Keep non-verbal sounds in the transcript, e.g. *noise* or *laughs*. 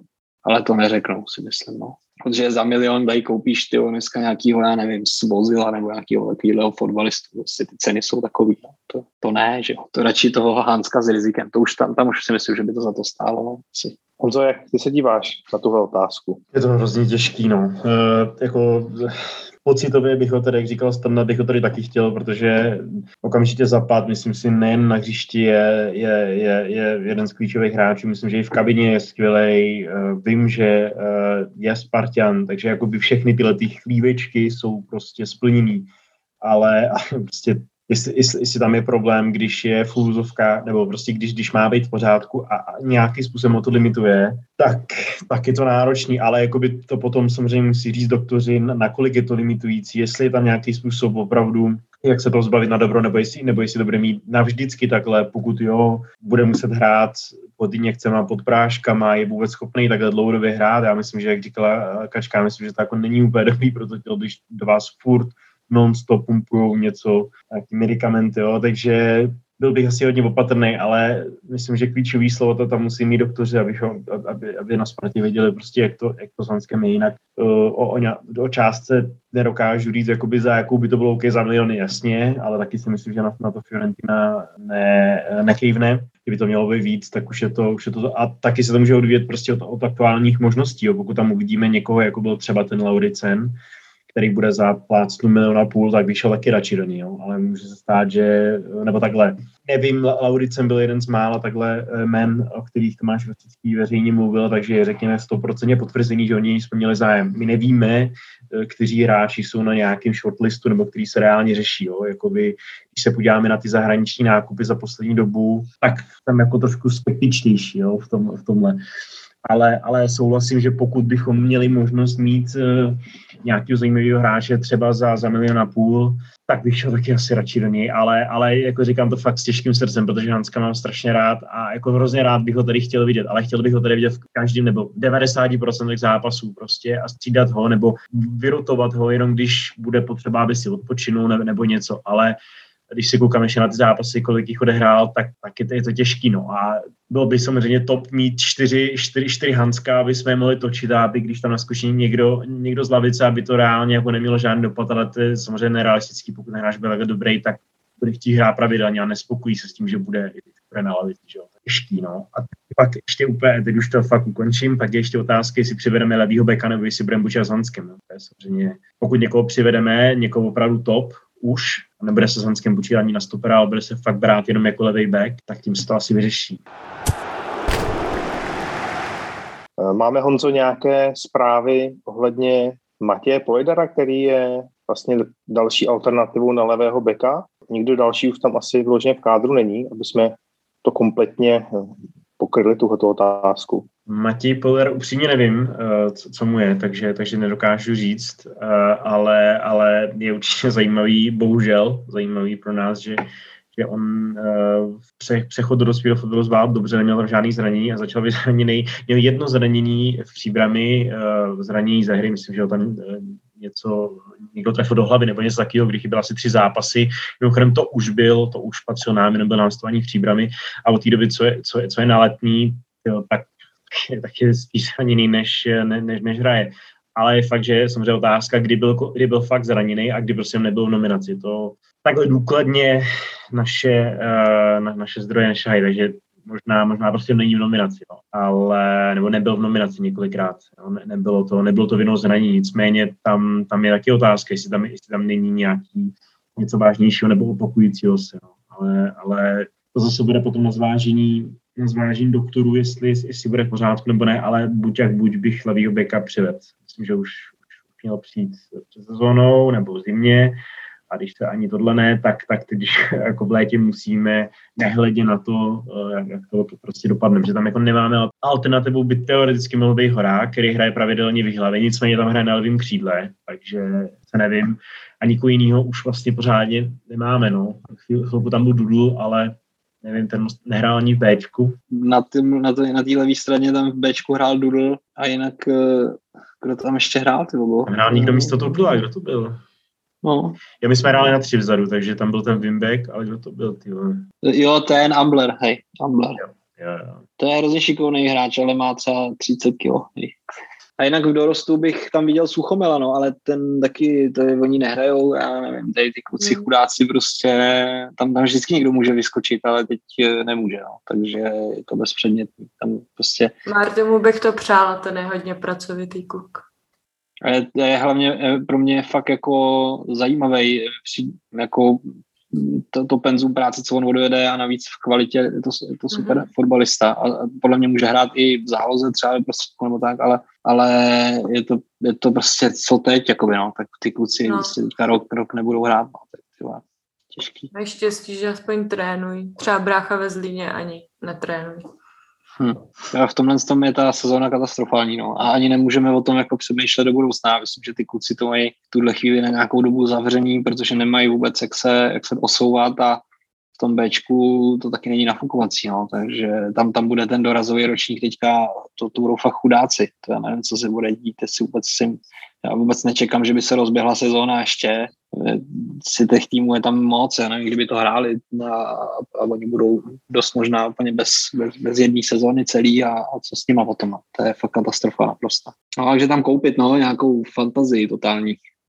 ale to neřeknou, si myslím. No. Protože za milion dají koupíš ty dneska nějakýho, já nevím, Svozila nebo nějakého takového fotbalistu. Prostě ty ceny jsou takový. No. To, to ne, že jo. To radši toho Hanska s rizikem. To už tam, tam už si myslím, že by to za to stálo. No. Honzo, jak ty se díváš na tuhle otázku? Je to hrozně těžký, no. E, jako pocitově bych ho tedy, jak říkal Standa, bych ho tady taky chtěl, protože okamžitě zapad, myslím si, nejen na hřišti je, je, je, je jeden z klíčových hráčů, myslím, že i v kabině je skvělý, eh, vím, že eh, je Spartan, takže jakoby všechny tyhle ty chlívečky jsou prostě splněný, ale *laughs* prostě jestli, jestli, jestli tam je problém, když je fulzovka, nebo prostě když, když má být v pořádku a, a nějaký způsobem to limituje, tak, tak je to náročný, ale jakoby to potom samozřejmě musí říct doktoři, nakolik je to limitující, jestli je tam nějaký způsob opravdu, jak se to zbavit na dobro, nebo jestli, nebo jestli to bude mít navždycky takhle, pokud jo, bude muset hrát pod injekcemi, pod práškama, je vůbec schopný takhle dlouhodobě hrát. Já myslím, že jak říkala Kačka, myslím, že to jako není úplně dobrý, protože když do vás furt non-stop pumpují něco, nějaký medicamenty, jo, takže byl bych asi hodně opatrný, ale myslím, že klíčový slovo to tam musí mít doktoři, aby, aby, aby na Spartě věděli prostě, jak to, jak to s Hanskem je jinak. O, o, o částce nedokážu říct, jakoby za jakou by to bylo OK za miliony, jasně, ale taky si myslím, že na, na to Fiorentina ne, nekejvne. Kdyby to mělo být víc, tak už je to, už je to a taky se to může odvíjet prostě od, od aktuálních možností. Jo. Pokud tam uvidíme někoho, jako byl třeba ten Lauricen, který bude za plácnu milion a půl, tak vyšel taky radši do ní, jo. ale může se stát, že, nebo takhle, nevím, Lauricem byl jeden z mála takhle eh, men, o kterých Tomáš Rostický veřejně mluvil, takže řekněme 100% potvrzení, že oni jsme měli zájem. My nevíme, eh, kteří hráči jsou na nějakém shortlistu nebo který se reálně řeší. Jo. Jakoby, když se podíváme na ty zahraniční nákupy za poslední dobu, tak tam jako trošku skeptičtější jo, v, tom, v tomhle ale, ale souhlasím, že pokud bychom měli možnost mít uh, nějakého zajímavého hráče třeba za, za milion a půl, tak bych šel taky asi radši do něj, ale, ale jako říkám to fakt s těžkým srdcem, protože Hanska mám strašně rád a jako hrozně rád bych ho tady chtěl vidět, ale chtěl bych ho tady vidět v každém nebo 90% zápasů prostě a střídat ho nebo vyrotovat ho jenom když bude potřeba, aby si odpočinul nebo něco, ale když si koukám ještě na ty zápasy, kolik jich odehrál, tak, tak je, to, je to těžký. No. A bylo by samozřejmě top mít čtyři, čtyři, čtyři Hanska, aby jsme je mohli točit a aby když tam naskočí někdo, někdo z lavice, aby to reálně jako nemělo žádný dopad, ale to je samozřejmě nerealistický, pokud hráč byl jako dobrý, tak bude chtít hrát pravidelně a nespokojí se s tím, že bude, bude na lavici. Že jo. Těžký, no. A pak ještě úplně, teď už to fakt ukončím, pak je ještě otázka, jestli přivedeme levýho beka nebo jestli budeme buď s Hanskem. No. To je samozřejmě, pokud někoho přivedeme, někoho opravdu top, už, nebude se s Hanskem ani na stopera, ale bude se fakt brát jenom jako levý back, tak tím se to asi vyřeší. Eh, máme, Honzo, nějaké zprávy ohledně Matěje Pojdara, který je vlastně další alternativou na levého beka. Nikdo další už tam asi vložně v kádru není, aby jsme to kompletně eh, pokryli tuto otázku. Matěj Poler upřímně nevím, eh, co, mu je, takže, takže nedokážu říct, eh, ale, ale je určitě *laughs* zajímavý, bohužel zajímavý pro nás, že, že on v přechod do dospělého fotbalu zvládl dobře, neměl tam žádný zranění a začal být zraněný. Měl jedno zranění v příbrami, zranění ze hry, myslím, že ho tam něco, někdo trefil do hlavy nebo něco takového, když chyběly asi tři zápasy. Mimochodem to už byl, to už patřilo nám, jenom byl na v příbramy a od té doby, co je, co je, co je na letní, jo, tak, tak je spíš zraněný, než, ne, než, než hraje. Ale je fakt, že je samozřejmě otázka, kdy byl, kdy byl fakt zraněný a kdy prostě nebyl v nominaci. To takhle důkladně naše, uh, na, naše zdroje nešají, takže možná, možná prostě není v nominaci, no. ale, nebo nebyl v nominaci několikrát, no. ne, nebylo to, nebylo to vinou zranění, nicméně tam, tam je taky otázka, jestli tam, jestli tam není nějaký něco vážnějšího nebo opakujícího se, no. ale, ale to zase bude potom na zvážení, na zvážení doktorů, jestli, jestli bude v pořádku nebo ne, ale buď jak buď bych levýho beka přived. Myslím, že už, už měl přijít před sezónou nebo zimně, a když se ani tohle ne, tak, tak teď *laughs* jako v létě musíme nehledě na to, eh, jak, jak to prostě dopadne, že tam jako nemáme alternativu, by teoreticky mohl být horák, který hraje pravidelně v hlavě, nicméně tam hraje na levém křídle, takže se nevím. A nikoho jiného už vlastně pořádně nemáme, no. Chvilku tam byl Dudl, ale nevím, ten nehrál ani v Bčku. Na té na na levé straně tam v Bčku hrál Dudl a jinak eh, kdo tam ještě hrál, ty Hrál někdo místo Dudla, kdo to byl? No. Jo, my jsme hráli na tři vzadu, takže tam byl ten Wimbeck, ale kdo to byl, ty Jo, ten Ambler, hej, Ambler. Jo, jo, jo. To je hrozně šikovný hráč, ale má třeba 30 kg. A jinak v dorostu bych tam viděl Suchomela, no, ale ten taky, to je, oni nehrajou, já nevím, tady ty kluci hmm. chudáci prostě, tam, tam vždycky někdo může vyskočit, ale teď eh, nemůže, no, takže je to bezpředmětný, tam prostě. Martimu bych to přála, ten je hodně pracovitý kluk. Je, je hlavně eh, pro mě fakt jako zajímavý, jako to, to penzum práce, co on odvede a navíc v kvalitě je to, je to super mm-hmm. fotbalista a, podle mě může hrát i v záloze třeba prostředku nebo tak, ale, ale je, to, je to prostě co teď, jakoby, no, tak ty kluci no. teďka rok, rok nebudou hrát, no, tak tyhle, těžký. Naštěstí, že aspoň trénuj. Třeba brácha ve Zlíně ani netrénuj. Hm. V tomhle tom je ta sezóna katastrofální, no. A ani nemůžeme o tom jako přemýšlet do budoucna. Myslím, že ty kluci to mají v tuhle chvíli na nějakou dobu zavření, protože nemají vůbec jak se, jak se osouvat a v tom Bčku to taky není nafukovací, no. takže tam, tam bude ten dorazový ročník teďka, to, to budou fakt chudáci, to já nevím, co se bude dít, jestli vůbec si, já vůbec nečekám, že by se rozběhla sezóna ještě, si těch týmů je tam moc, já nevím, kdyby to hráli a, a oni budou dost možná úplně bez, bez, bez jedné sezóny celý a, a co s nima potom, to je fakt katastrofa naprosto. No, takže tam koupit no, nějakou fantazii totální.